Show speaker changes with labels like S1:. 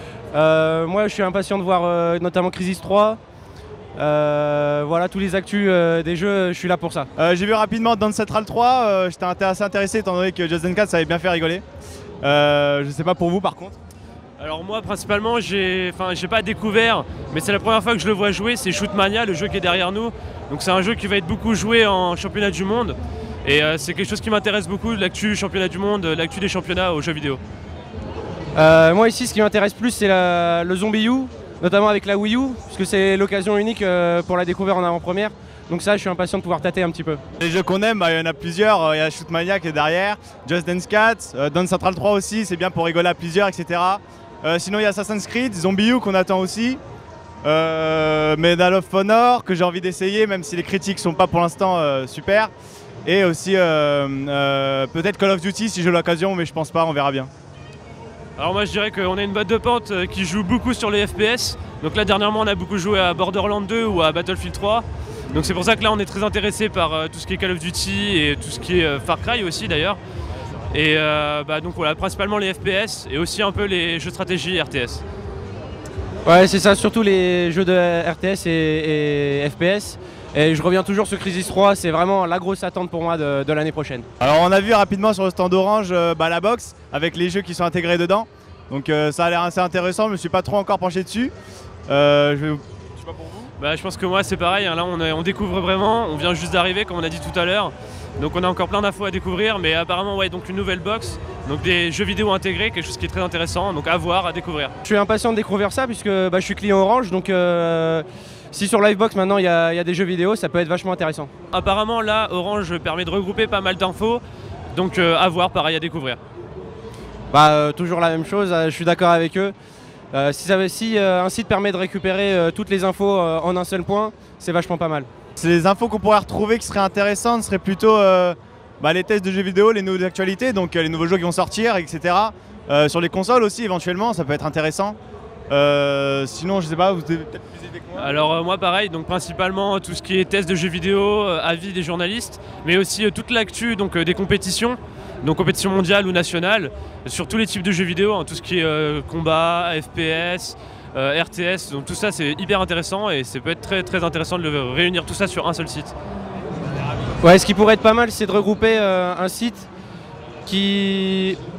S1: Euh, moi je suis impatient de voir euh, notamment Crisis 3. Euh, voilà tous les actus euh, des jeux, je suis là pour ça.
S2: Euh, J'ai vu rapidement Dance Central 3, euh, j'étais assez intéressé étant donné que Just Dance 4 ça avait bien fait rigoler. Euh, je sais pas pour vous par contre.
S3: Alors moi principalement j'ai enfin j'ai pas découvert mais c'est la première fois que je le vois jouer, c'est Shootmania, le jeu qui est derrière nous. Donc c'est un jeu qui va être beaucoup joué en championnat du monde et euh, c'est quelque chose qui m'intéresse beaucoup, l'actu championnat du monde, l'actu des championnats aux jeux vidéo.
S1: Euh, moi ici ce qui m'intéresse plus c'est le Zombie U, notamment avec la Wii U, puisque c'est l'occasion unique euh, pour la découvrir en avant-première. Donc ça je suis impatient de pouvoir tâter un petit peu.
S2: Les jeux qu'on aime, bah, il y en a plusieurs. Il y a Shootmania qui est derrière, Just Dance 4, euh, Dance Central 3 aussi, c'est bien pour rigoler à plusieurs, etc. Euh, sinon, il y a Assassin's Creed, Zombie U qu'on attend aussi. Euh, Medal of Honor que j'ai envie d'essayer, même si les critiques sont pas pour l'instant super. Et aussi peut-être Call of Duty si j'ai l'occasion, mais je pense pas, on verra bien.
S3: Alors moi je dirais qu'on a une boîte de pente euh, qui joue beaucoup sur les FPS. Donc là dernièrement on a beaucoup joué à Borderlands 2 ou à Battlefield 3. Donc c'est pour ça que là on est très intéressé par euh, tout ce qui est Call of Duty et tout ce qui est euh, Far Cry aussi d'ailleurs. Et bah, donc voilà, principalement les FPS et aussi un peu les jeux stratégie RTS.
S1: Ouais c'est ça, surtout les jeux de RTS et FPS. Et je reviens toujours sur Crisis 3, c'est vraiment la grosse attente pour moi de, de l'année prochaine.
S2: Alors on a vu rapidement sur le stand orange euh, bah, la box avec les jeux qui sont intégrés dedans. Donc euh, ça a l'air assez intéressant, je me suis pas trop encore penché dessus. Euh, je vais-
S3: Bah, je pense que moi c'est pareil, hein. là on, est- on découvre vraiment, on vient juste d'arriver comme on a dit tout à l'heure. Donc on a encore plein d'infos à découvrir, mais apparemment ouais donc une nouvelle box, donc des jeux vidéo intégrés, quelque chose qui est très intéressant, donc à voir, à découvrir.
S1: Je suis impatient de découvrir ça puisque bah, je suis client Orange, donc euh, si sur Livebox maintenant il y, a il y a des jeux vidéo, ça peut être vachement intéressant.
S3: Apparemment là Orange permet de regrouper pas mal d'infos, donc euh, à voir, pareil à découvrir.
S1: Bah euh, toujours la même chose, euh, je suis d'accord avec eux. Euh, si ça- si, euh, un site permet de récupérer euh, toutes les infos euh, en un seul point, c'est vachement pas mal.
S2: C'est les infos qu'on pourrait retrouver qui seraient intéressantes, seraient plutôt euh, bah, les tests de jeux vidéo, les nouvelles actualités, donc euh, les nouveaux jeux qui vont sortir, etc. Euh, sur les consoles aussi éventuellement, ça peut être intéressant. Euh, sinon, je sais pas, vous avez peut-être plus idées que moi.
S3: Alors euh, moi pareil, donc principalement tout ce qui est test de jeux vidéo, euh, avis des journalistes, mais aussi euh, toute l'actu donc euh, des compétitions, donc compétitions mondiales ou nationales, sur tous les types de jeux vidéo, hein, tout ce qui est euh, combat, FPS, euh, RTS, donc tout ça c'est hyper intéressant et ça peut être très très intéressant de le réunir tout ça sur un seul site.
S1: Ouais, ce qui pourrait être pas mal, c'est de regrouper euh, un site qui